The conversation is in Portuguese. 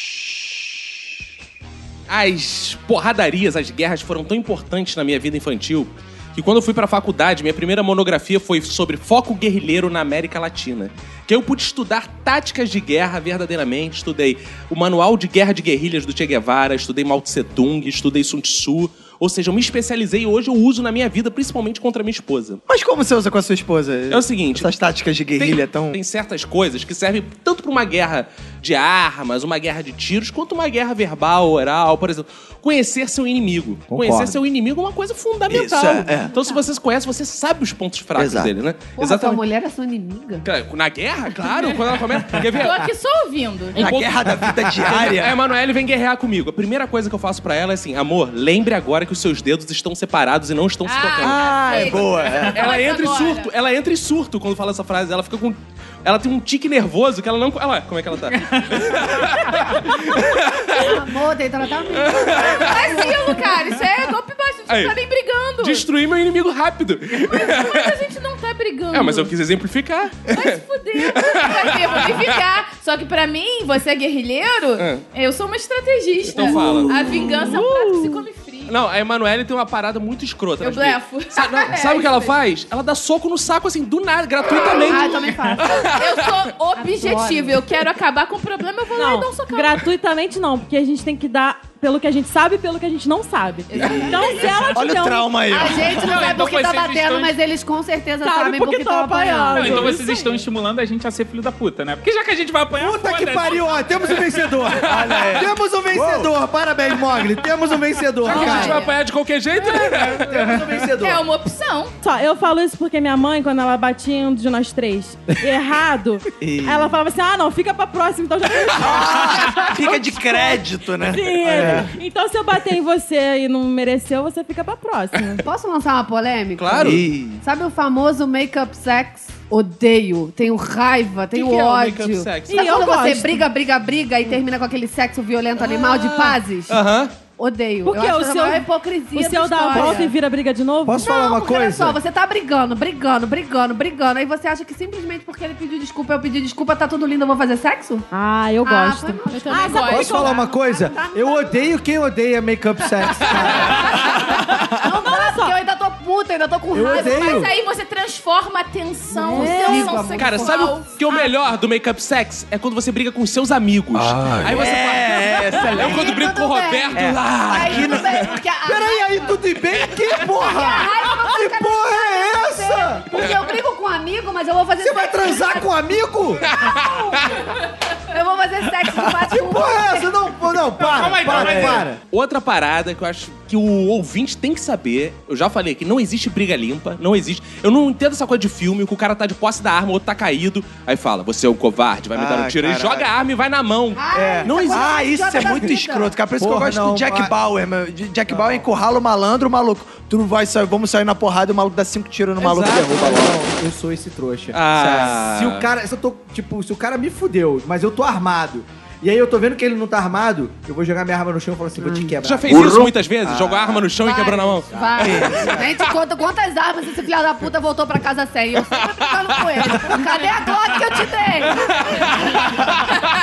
As porradarias, as guerras foram tão importantes na minha vida infantil que quando eu fui pra faculdade, minha primeira monografia foi sobre foco guerrilheiro na América Latina. Que eu pude estudar táticas de guerra verdadeiramente, estudei o Manual de Guerra de Guerrilhas do Che Guevara, estudei Mao Tse Tung, estudei Sun Tzu, Ou seja, eu me especializei e hoje eu uso na minha vida, principalmente contra a minha esposa. Mas como você usa com a sua esposa? É o seguinte, Essas táticas de guerrilha tem, é tão... tem certas coisas que servem tanto pra uma guerra de armas, uma guerra de tiros, quanto uma guerra verbal, oral, por exemplo. Conhecer seu inimigo. Conhecer seu inimigo é uma coisa fundamental. Isso, é, é. Então, se você se conhece, você sabe os pontos fracos Exato. dele, né? Porra, sua mulher é sua inimiga. Claro, Na guerra, claro, quando ela começa. Quer ver? Tô aqui só ouvindo. Um Na ponto- guerra da vida A diária. Emanuele vem guerrear comigo. A primeira coisa que eu faço pra ela é assim: amor, lembre agora que os seus dedos estão separados e não estão se tocando. Ah, é Ei, boa. é. Ela Mas entra em agora. surto, ela entra em surto quando fala essa frase. Ela fica com. Ela tem um tique nervoso que ela não. Olha lá como é que ela tá. Amor, tem tratamento. É um Vacilo, cara. Isso é golpe baixo. A gente Aí. não tá nem brigando. Destruir meu inimigo rápido. Mas a gente não tá brigando. É, mas eu quis exemplificar. Vai se fuder. Pra quê? Vou me vingar. Só que pra mim, você é guerrilheiro, eu sou uma estrategista. É. Então fala. Uh. A vingança é um prato que se come frio. Não, a Emanuele tem uma parada muito escrota. Eu nas brigas. blefo. Sa- não, É, sabe o que ela isso faz? Ela dá soco no saco assim, do nada, gratuitamente. Ah, eu também faço. Eu sou objetivo. Eu quero acabar com o problema, eu vou lá e dou um Não, socão. gratuitamente não, porque a gente tem que dar pelo que a gente sabe e pelo que a gente não sabe. Então, se ela te Olha der o um trauma aí. A ó. gente não, Não, é sabe então por que tá vocês batendo, estão- mas eles com certeza Sabe sabem por porque que tão estão apanhando. Não, então Isso vocês estão estimulando a gente a ser filho da puta, né? Porque já que a gente vai apanhar, Puta que foda-se. pariu, ó, temos um vencedor. Temos um vencedor, parabéns, Mogli. Temos um vencedor, que a A gente vai cara. apanhar de qualquer jeito, né? Temos um vencedor. É uma opção. Só, eu falo isso porque minha mãe, quando ela batia em um de nós três errado, ela falava assim: ah, não, fica pra próxima, então já Fica de crédito, né? tem Então se eu bater em você e não mereceu, você fica pra próxima. Posso lançar uma polêmica? Claro. Ih. Sabe o famoso make-up sex? Odeio, tenho raiva, tenho que é o ódio. make-up sex? Sabe Ih, eu quando você gosto. briga, briga, briga e termina com aquele sexo violento animal de pazes? Aham. Odeio. Porque eu acho é o a seu- maior hipocrisia o seu da dá a história. volta e vira briga de novo? Posso Não, falar uma porque olha só, coisa? você tá brigando, brigando, brigando, brigando. Aí você acha que simplesmente porque ele pediu desculpa, eu pedi desculpa, tá tudo lindo, eu vou fazer sexo? Ah, eu Ah, gosto. foi mal. Eu também Ah, sabe- gosto. Posso falar uma coisa? Eu odeio quem odeia make-up sex. Não, não, porque eu ainda tô puta, ainda tô com Eu raiva. odeio. Mas aí você transforma a tensão, É. é. Fico, tensão amor. Cara, sabe o que é o melhor do make-up sex? É quando você briga com seus amigos. Aí você É, fala. excelente. Eu quando brigo com o Tudo bem. Roberto. Ah, Aí tudo bem, porque a- é Peraí, aí tudo bem? Que porra? Que porra é essa? Porque eu brigo com um amigo, mas eu vou fazer Você vai transar com um amigo? Eu vou fazer sexo de bate Que porra é essa? Não, não, para, calma aí, para, calma aí. para. Outra parada que eu acho que o ouvinte tem que saber, eu já falei que não existe briga limpa, não existe. Eu não entendo essa coisa de filme, que o cara tá de posse da arma, o outro tá caído, aí fala, você é um covarde, vai me dar um Ah, tiro, aí caralho. joga a arma e vai na mão. Não existe. Ah, isso é da muito vida. escroto, cara. Por isso Porra, que eu gosto não, do Jack mas- Bauer, meu. De- Jack Bauer encurrala o malandro, o maluco. Tu não vai sair, vamos sair na porrada, o maluco dá cinco tiros no maluco e Exato. derruba logo. Não, eu sou esse trouxa. Ah. Se o cara, se eu tô, tipo, se o cara me fudeu, mas eu tô armado, e aí eu tô vendo que ele não tá armado, eu vou jogar minha arma no chão e falar assim, vou te Tu quebrar. já fez isso muitas vezes? Jogou a arma no chão e quebrou na mão? Vai. Gente, conta quantas armas esse filho da puta voltou pra casa sem. Eu sempre brigando com ele. Cadê a Glock que eu te